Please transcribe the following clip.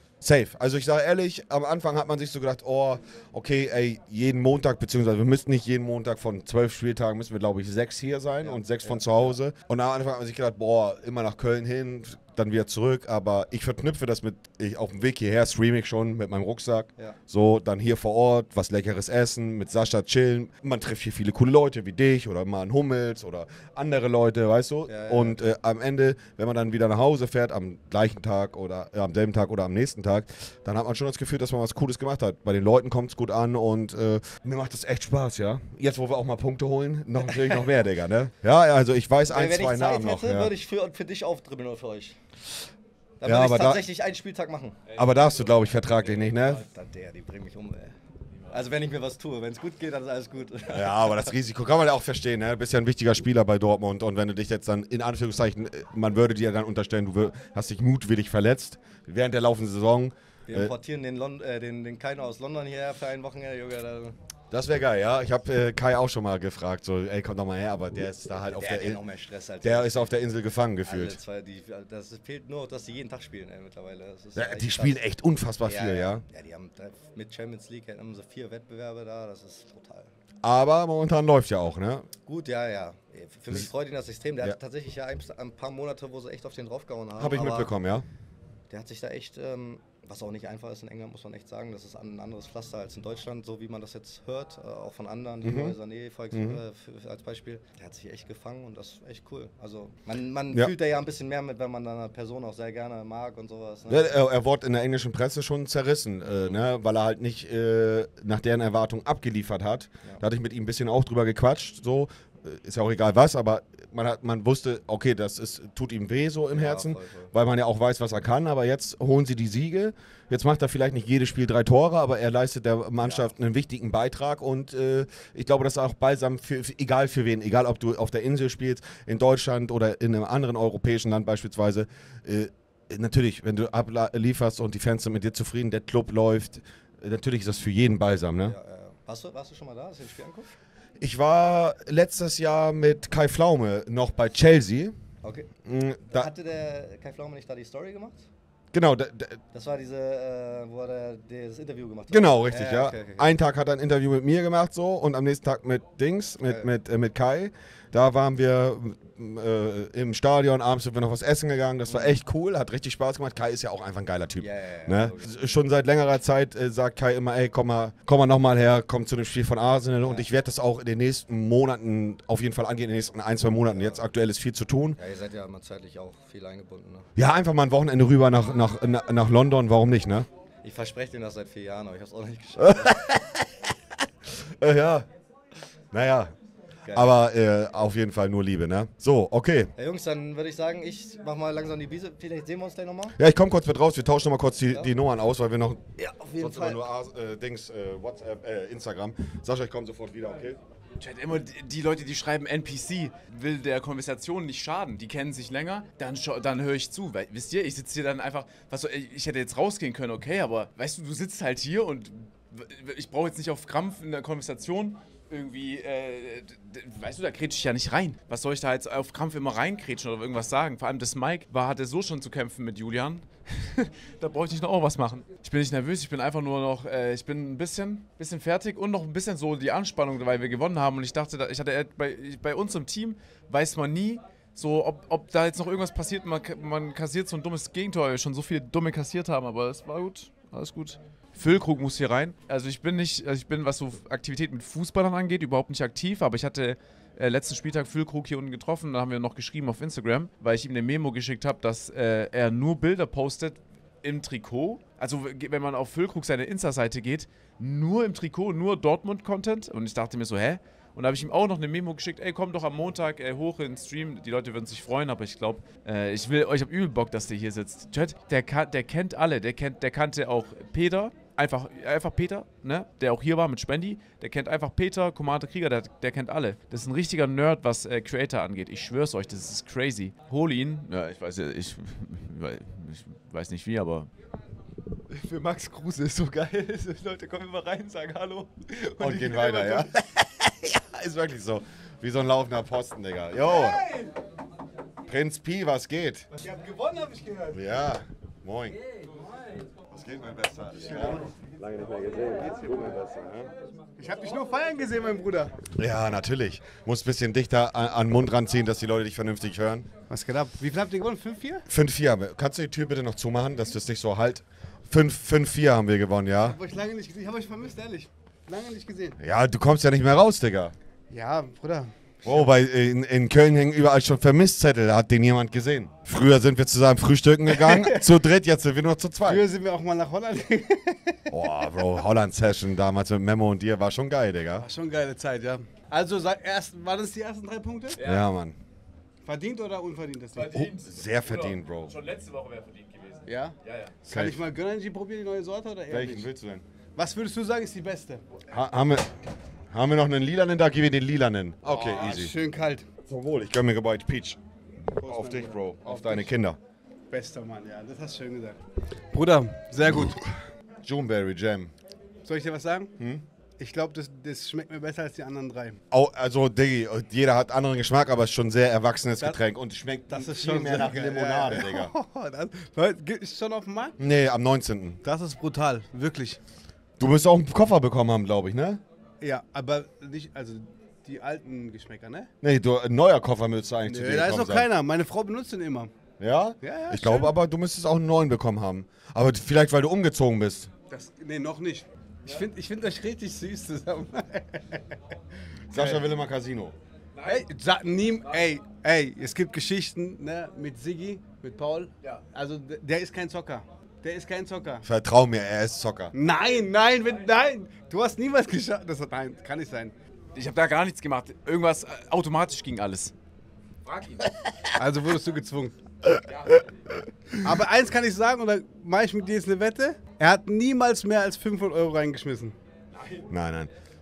Safe. Also ich sage ehrlich, am Anfang hat man sich so gedacht, oh, okay, ey, jeden Montag, beziehungsweise wir müssten nicht jeden Montag von zwölf Spieltagen, müssen wir glaube ich sechs hier sein und sechs von zu Hause. Und am Anfang hat man sich gedacht, boah, immer nach Köln hin, dann wieder zurück. Aber ich verknüpfe das mit, ich, auf dem Weg hierher streame ich schon mit meinem Rucksack. Ja. So, dann hier vor Ort, was leckeres essen, mit Sascha chillen. Man trifft hier viele coole Leute wie dich oder mal einen Hummels oder andere Leute, weißt du? Ja, ja. Und äh, am Ende, wenn man dann wieder nach Hause fährt, am gleichen Tag oder äh, am selben Tag oder am nächsten Tag, dann hat man schon das Gefühl, dass man was Cooles gemacht hat. Bei den Leuten kommt es gut an und äh, mir macht das echt Spaß, ja. Jetzt, wo wir auch mal Punkte holen, noch natürlich noch mehr, Digga, ne? Ja, also ich weiß ein, wenn zwei ich Zeit Namen noch. hätte, Ja. würde ich für, für dich aufdribbeln oder für euch. Dann Ja, würde aber ich da- tatsächlich einen Spieltag machen. Aber darfst du, glaube ich, vertraglich nicht, ne? Alter, der, die bringen mich um, ey. Also wenn ich mir was tue, wenn es gut geht, dann ist alles gut. Ja, aber das Risiko kann man ja auch verstehen. Ne? Du bist ja ein wichtiger Spieler bei Dortmund und wenn du dich jetzt dann in Anführungszeichen, äh, man würde dir dann unterstellen, du hast dich mutwillig verletzt während der laufenden Saison. Wir Äh, importieren den, Lon äh, den, den Kaino aus London hierher für ein Wochenende, Junge. Da, das wäre geil, ja. Ich habe äh, Kai auch schon mal gefragt, so, ey, komm doch mal her, aber der ist da halt auf der der, hat ja In noch mehr Stress als der ich. ist auf der Insel gefangen gefühlt. zwei, die, das fehlt nur, dass die jeden Tag spielen ey, mittlerweile. Ja, die krass. spielen echt unfassbar viel, ja. Ja, die haben mit Champions League haben sie vier Wettbewerbe da, das ist brutal. Aber momentan läuft ja auch, ne? Gut, ja, ja. Für mich freut ihn das System. Der Ja. hat tatsächlich ja ein, ein paar Monate, wo sie echt auf den draufgehauen haben. Habe ich mitbekommen, ja. Der hat sich da echt, ähm, was auch nicht einfach ist in England, muss man echt sagen, das ist ein anderes Pflaster als in Deutschland, so wie man das jetzt hört, äh, auch von anderen, die Mhm. Sané Mhm. äh, als Beispiel. Der hat sich echt gefangen und das ist echt cool. Also man, man Ja. fühlt da ja ein bisschen mehr mit, wenn man eine Person auch sehr gerne mag und sowas. Ja, Ne? er, er wurde in der englischen Presse schon zerrissen, äh, ne, weil er halt nicht äh, nach deren Erwartung abgeliefert hat. Da hatte ich mit ihm ein bisschen auch drüber gequatscht, so. Äh, Ist ja auch egal was, aber man, hat, man wusste, okay, das ist, tut ihm weh so im Ja, Herzen, voll, voll. weil man ja auch weiß, was er kann. Aber jetzt holen sie die Siege. Jetzt macht er vielleicht nicht jedes Spiel drei Tore, aber er leistet der Mannschaft einen wichtigen Beitrag. Und äh, ich glaube, das ist auch balsam, für, egal für wen, egal ob du auf der Insel spielst, in Deutschland oder in einem anderen europäischen Land beispielsweise. Äh, natürlich, wenn du ablieferst und die Fans sind mit dir zufrieden, der Club läuft, natürlich ist das für jeden balsam. Ne? Ja, ja. Warst, du, warst du schon mal da? Hast du das Spiel angeguckt? Ich war letztes Jahr mit Kai Pflaume noch bei Chelsea. Okay. Mm, Da, Hatte der Kai Pflaume nicht da die Story gemacht? genau, da, da, Das war diese, äh, wo er das Interview gemacht hat. genau, richtig, ja. okay, okay. Einen Tag hat er ein Interview mit mir gemacht so und am nächsten Tag mit Dings, mit, mit, äh, mit Kai. Da waren wir äh, im Stadion, abends sind wir noch was essen gegangen. Das war echt cool, hat richtig Spaß gemacht. Kai ist ja auch einfach ein geiler Typ. Ja, ja, ja, ne? Schon seit längerer Zeit äh, sagt Kai immer, ey, komm mal, komm mal nochmal her, komm zu dem Spiel von Arsenal. Und ich werde das auch in den nächsten Monaten auf jeden Fall angehen, in den nächsten ein, zwei Monaten. Jetzt aktuell ist viel zu tun. Ja, ihr seid ja immer zeitlich auch viel eingebunden. Ne? Ja, einfach mal ein Wochenende rüber nach, nach, nach, nach London, warum nicht, ne? Ich verspreche denen das seit vier Jahren, aber ich habe es auch nicht geschafft. Äh, ja. Naja. Geil. Aber äh, auf jeden Fall nur Liebe, ne? So, okay. Ja, Jungs, dann würde ich sagen, ich mach mal langsam die Biese. Vielleicht sehen wir uns gleich nochmal. Ja, ich komme kurz mit raus. Wir tauschen noch mal kurz die, die Nummern aus, weil wir noch. Ja, auf jeden Sonst immer nur äh, Dings, äh, WhatsApp, äh, Instagram. Sascha, ich komme sofort wieder, okay? Chat, immer die Leute, die schreiben NPC, will der Konversation nicht schaden. Die kennen sich länger, dann, dann höre ich zu. Weil, wisst ihr, ich sitze hier dann einfach, was so, ich ich hätte jetzt rausgehen können, okay, aber weißt du, du sitzt halt hier und ich brauche jetzt nicht auf Krampf in der Konversation irgendwie, äh, weißt du, da kretsche ich ja nicht rein. Was soll ich da jetzt auf Krampf immer reinkretschen oder irgendwas sagen? Vor allem das Mike war, hatte so schon zu kämpfen mit Julian. da bräuchte ich noch auch was machen. Ich bin nicht nervös, ich bin einfach nur noch, äh, ich bin ein bisschen, bisschen fertig und noch ein bisschen so die Anspannung, weil wir gewonnen haben. Und ich dachte, da- ich hatte äh, bei, bei uns im Team, weiß man nie, so, ob, ob da jetzt noch irgendwas passiert. Man, man kassiert so ein dummes Gegentor, weil wir schon so viele dumme kassiert haben, aber es war gut, alles gut. Füllkrug muss hier rein. Also ich bin nicht, also ich bin, was so Aktivität mit Fußballern angeht, überhaupt nicht aktiv, aber ich hatte äh, letzten Spieltag Füllkrug hier unten getroffen, da haben wir noch geschrieben auf Instagram, weil ich ihm eine Memo geschickt habe, dass äh, er nur Bilder postet im Trikot. Also wenn man auf Füllkrug seine Insta-Seite geht, nur im Trikot, nur Dortmund-Content. Und ich dachte mir so, hä? Und da habe ich ihm auch noch eine Memo geschickt, ey, komm doch am Montag äh, hoch in den Stream. Die Leute würden sich freuen, aber ich glaube, äh, ich will, ich habe übel Bock, dass der hier sitzt. Chat, der, der kennt alle. Der, kennt, der kannte auch Peter, einfach, einfach Peter, ne? Der auch hier war mit Spendi. Der kennt einfach Peter, Commander Krieger, der, der kennt alle. Das ist ein richtiger Nerd, was äh, Creator angeht. Ich schwör's euch, das ist crazy. Hol ihn. Ja, ich weiß ja, ich, ich weiß nicht wie, aber für Max Kruse ist so geil. Leute kommen immer rein, sagen Hallo. Und gehen weiter, ja? ja, ist wirklich so. Wie so ein laufender Posten, Digga. Jo! Prinz Pi, was geht? Ihr habt gewonnen, habe ich gehört. Ja, moin. Was geht, mein Bester? Ja, lange nicht mehr gesehen. Geht's dir mein Bester? Ich habe dich nur feiern gesehen, mein Bruder. Ja, natürlich. Muss ein bisschen dichter an, an den Mund ranziehen, dass die Leute dich vernünftig hören. Was geht ab? Wie viel habt ihr gewonnen? 5-4? 5-4 haben wir. Kannst du die Tür bitte noch zumachen, dass das nicht so halt. 5-4 haben wir gewonnen, ja? Hab euch lange nicht gesehen. Ich habe euch vermisst, ehrlich. Lange nicht gesehen. Ja, du kommst ja nicht mehr raus, Digga. Ja, Bruder. Oh, bei, in, in Köln hängen überall schon Vermisstzettel. Hat den jemand gesehen? Früher sind wir zusammen frühstücken gegangen. zu dritt, jetzt sind wir nur zu Früher zweit. sind wir auch mal nach Holland. Boah, Bro, Holland-Session damals mit Memo und dir war schon geil, Digga. War schon geile Zeit, ja. Also, erst, waren das die ersten drei Punkte? Ja, Mann. Verdient oder unverdient das Ding? Oh, sehr verdient, Bro. Schon letzte Woche wäre verdient gewesen. Ja? Ja, ja. Kann ich mal Gönnergy probieren, die neue Sorte oder eher Welchen nicht? willst du denn? Was würdest du sagen, ist die beste? Ha haben, wir, haben wir noch einen lilanen? Da gib ich den lilanen. Okay, Oh, easy. Schön kalt. Zum Wohl. Ich gönn mir Gebäude Peach. Auf dich, Bro. Auf deine Kinder. Bester Mann, ja, das hast du schön gesagt. Bruder, sehr gut. Juneberry Jam. Soll ich dir was sagen? Hm? Ich glaube, das, das schmeckt mir besser als die anderen drei. Au- also, Diggi, jeder hat anderen Geschmack, aber es ist schon ein sehr erwachsenes Das- Getränk und schmeckt Das ist viel schon mehr nach. Limonade, Ja, ja. Digga. das, Leute, gibt- ist schon auf dem Markt? Nee, am 19. Das ist brutal, wirklich. Du musst auch einen Koffer bekommen haben, glaube ich, ne? Ja, aber nicht, also die alten Geschmäcker, ne? Nee, du, ein neuer Koffer müsste eigentlich zu Nee, dir da ist noch sein. keiner. Meine Frau benutzt den immer. Ja? Ja, ja, Ich glaube aber, du müsstest auch einen neuen bekommen haben. Aber vielleicht, weil du umgezogen bist. Das, nee, noch nicht. Ich finde ich find euch richtig süß zusammen. Sascha Willemer Casino. Ey, sa- nie, ey, ey, es gibt Geschichten ne, mit Siggi, mit Paul. Ja. Also der ist kein Zocker. Der ist kein Zocker. Vertrau mir, er ist Zocker. Nein, nein, wenn, nein. Du hast niemals geschafft. Das, nein, kann nicht sein. Ich habe da gar nichts gemacht. Irgendwas, äh, automatisch ging alles. Frag ihn. Also wurdest du gezwungen. Aber eins kann ich sagen, oder mache ich mit dir jetzt eine Wette? Er hat niemals mehr als 500 Euro reingeschmissen. Nein, nein.